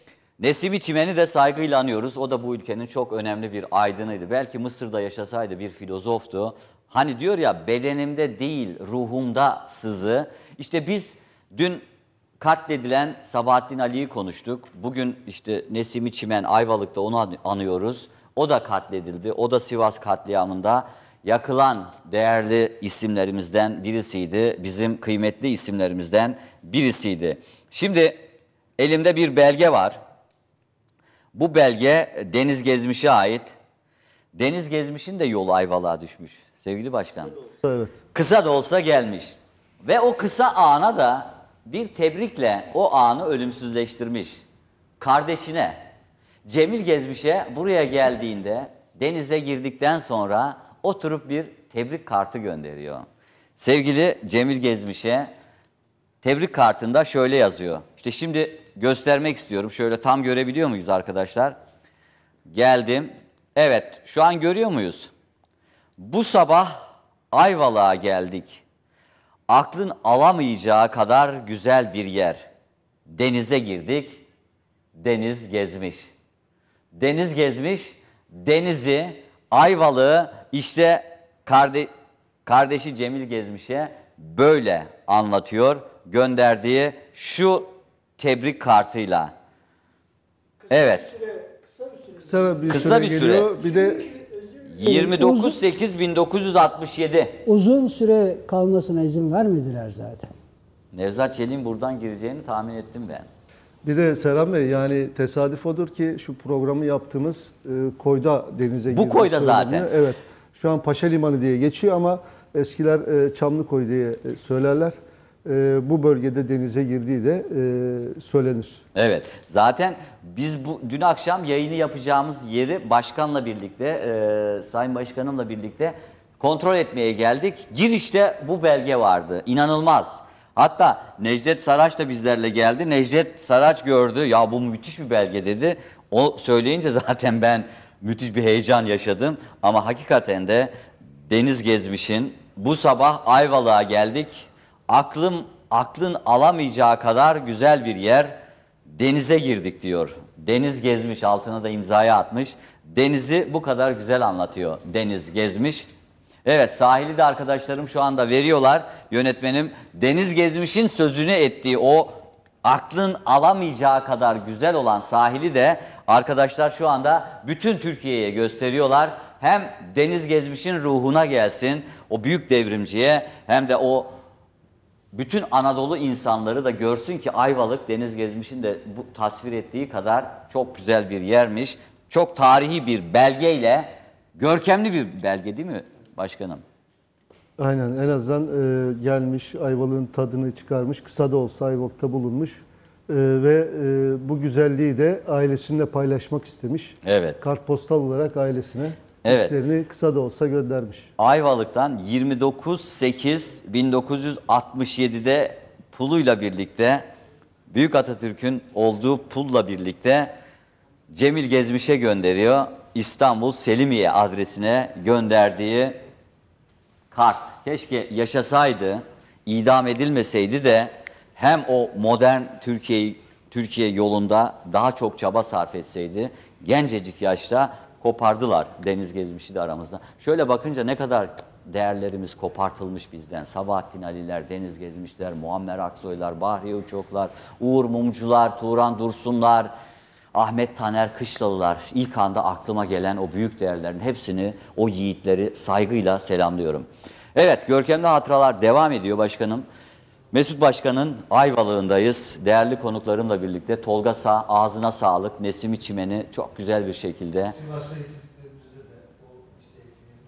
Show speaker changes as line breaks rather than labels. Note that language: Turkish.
Nesimi Çimen'i de saygıyla anıyoruz. O da bu ülkenin çok önemli bir aydınıydı. Belki Mısır'da yaşasaydı bir filozoftu. Hani diyor ya bedenimde değil ruhumda sızı. İşte biz dün katledilen Sabahattin Ali'yi konuştuk. Bugün işte Nesimi Çimen Ayvalık'ta onu anıyoruz. O da katledildi. O da Sivas katliamında yakılan değerli isimlerimizden birisiydi. Bizim kıymetli isimlerimizden birisiydi. Şimdi elimde bir belge var. Bu belge Deniz Gezmiş'e ait. Deniz Gezmiş'in de yolu Ayvalık'a düşmüş sevgili başkan.
Evet.
Kısa da olsa gelmiş. Ve o kısa ana da bir tebrikle o anı ölümsüzleştirmiş. Kardeşine Cemil Gezmiş'e buraya geldiğinde denize girdikten sonra oturup bir tebrik kartı gönderiyor. Sevgili Cemil Gezmiş'e tebrik kartında şöyle yazıyor. İşte şimdi göstermek istiyorum. Şöyle tam görebiliyor muyuz arkadaşlar? Geldim. Evet şu an görüyor muyuz? Bu sabah Ayvalık'a geldik. Aklın alamayacağı kadar güzel bir yer. Denize girdik. Deniz gezmiş. Deniz gezmiş. Denizi, Ayvalık'ı işte karde kardeşi Cemil Gezmiş'e böyle anlatıyor. Gönderdiği şu tebrik kartıyla. Evet.
Kısa bir
Kısa
süre
bir süre.
geliyor. Bir de
29.8.1967.
Uzun süre kalmasına izin vermediler zaten.
Nevzat Çelik'in buradan gireceğini tahmin ettim ben.
bir de Serhan Bey yani tesadüf odur ki şu programı yaptığımız e, koyda denize
Bu
girdiği
koyda
söyleniyor.
zaten.
Evet. Şu an Paşa Limanı diye geçiyor ama eskiler e, Çamlıkoy diye e, söylerler. E, bu bölgede denize girdiği de e, söylenir.
Evet. Zaten biz bu dün akşam yayını yapacağımız yeri başkanla birlikte, e, Sayın Başkanımla birlikte kontrol etmeye geldik. Girişte bu belge vardı. İnanılmaz. Hatta Necdet Saraç da bizlerle geldi. Necdet Saraç gördü. Ya bu müthiş bir belge dedi. O söyleyince zaten ben müthiş bir heyecan yaşadım. Ama hakikaten de Deniz Gezmiş'in bu sabah Ayvalık'a geldik. Aklım aklın alamayacağı kadar güzel bir yer. Denize girdik diyor. Deniz gezmiş altına da imzayı atmış. Denizi bu kadar güzel anlatıyor. Deniz gezmiş. Evet sahili de arkadaşlarım şu anda veriyorlar. Yönetmenim Deniz Gezmiş'in sözünü ettiği o aklın alamayacağı kadar güzel olan sahili de arkadaşlar şu anda bütün Türkiye'ye gösteriyorlar. Hem Deniz Gezmiş'in ruhuna gelsin o büyük devrimciye hem de o bütün Anadolu insanları da görsün ki Ayvalık Deniz Gezmiş'in de bu tasvir ettiği kadar çok güzel bir yermiş. Çok tarihi bir belgeyle, görkemli bir belge değil mi başkanım?
Aynen en azından e, gelmiş Ayvalık'ın tadını çıkarmış. Kısa da olsa Ayvalık'ta bulunmuş. E, ve e, bu güzelliği de ailesiyle paylaşmak istemiş.
Evet.
Kartpostal olarak ailesine
Evet.
işlerini kısa da olsa göndermiş.
Ayvalık'tan 29.8.1967'de puluyla birlikte Büyük Atatürk'ün olduğu pulla birlikte Cemil Gezmiş'e gönderiyor. İstanbul Selimiye adresine gönderdiği kart. Keşke yaşasaydı, idam edilmeseydi de hem o modern Türkiye Türkiye yolunda daha çok çaba sarf etseydi. Gencecik yaşta kopardılar Deniz Gezmiş'i de aramızda. Şöyle bakınca ne kadar değerlerimiz kopartılmış bizden. Sabahattin Aliler, Deniz Gezmişler, Muammer Aksoylar, Bahriye Uçoklar, Uğur Mumcular, Turan Dursunlar, Ahmet Taner Kışlalılar ilk anda aklıma gelen o büyük değerlerin hepsini, o yiğitleri saygıyla selamlıyorum. Evet, görkemli hatıralar devam ediyor başkanım. Mesut Başkan'ın Ayvalık'ındayız. Değerli konuklarımla birlikte Tolga Sağ, ağzına sağlık, Nesimi Çimen'i çok güzel bir şekilde.